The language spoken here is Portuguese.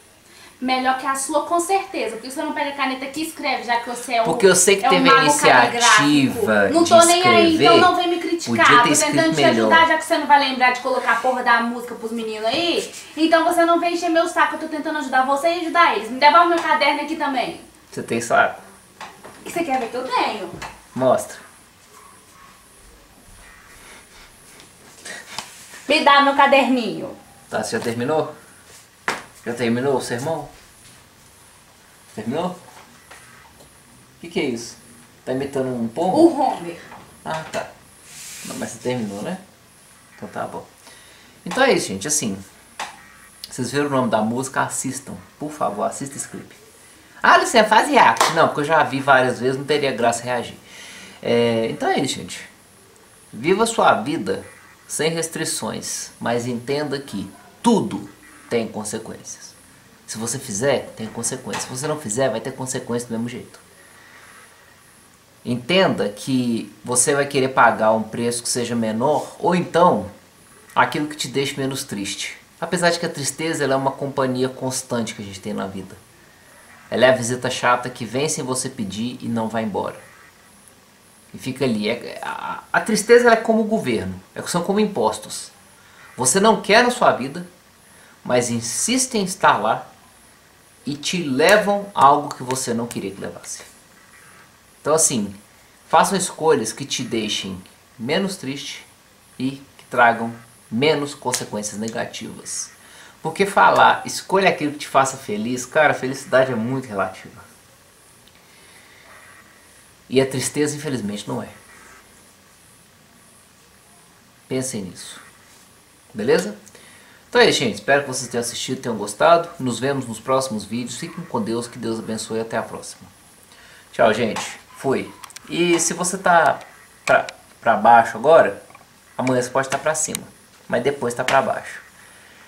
Melhor que a sua, com certeza. Porque você não pega a caneta aqui e escreve, já que você é o Porque eu sei que é um teve a iniciativa. Não tô nem aí, escrever. então não vem me criticar. Tô tentando te melhor. ajudar, já que você não vai lembrar de colocar a porra da música pros meninos aí. Então você não vem encher meu saco, eu tô tentando ajudar você e ajudar eles. Me devolve meu caderno aqui também. Você tem saco? O que você quer ver que eu tenho? Mostra. Me dá meu caderninho. Tá, você já terminou? Já terminou o sermão? Terminou? O que, que é isso? Tá imitando um pombo? O Homer. Ah, tá. Não, mas você terminou, né? Então tá bom. Então é isso, gente. Assim, vocês viram o nome da música? Assistam. Por favor, assista esse clipe. Ah, Luciano, faz react. Não, porque eu já vi várias vezes, não teria graça reagir. É, então é isso, gente. Viva sua vida sem restrições, mas entenda que tudo tem consequências. Se você fizer, tem consequências. Se você não fizer, vai ter consequências do mesmo jeito. Entenda que você vai querer pagar um preço que seja menor ou então aquilo que te deixe menos triste. Apesar de que a tristeza é uma companhia constante que a gente tem na vida. Ela é a visita chata que vem sem você pedir e não vai embora. E fica ali. É, a, a tristeza é como o governo, é, são como impostos. Você não quer na sua vida, mas insistem em estar lá e te levam algo que você não queria que levasse. Então assim, façam escolhas que te deixem menos triste e que tragam menos consequências negativas. Porque falar, escolha aquilo que te faça feliz, cara, felicidade é muito relativa. E a tristeza, infelizmente, não é. Pensem nisso. Beleza? Então é isso, gente. Espero que vocês tenham assistido, tenham gostado. Nos vemos nos próximos vídeos. Fiquem com Deus, que Deus abençoe até a próxima. Tchau, gente. Fui. E se você tá pra, pra baixo agora, amanhã você pode estar tá pra cima. Mas depois tá pra baixo.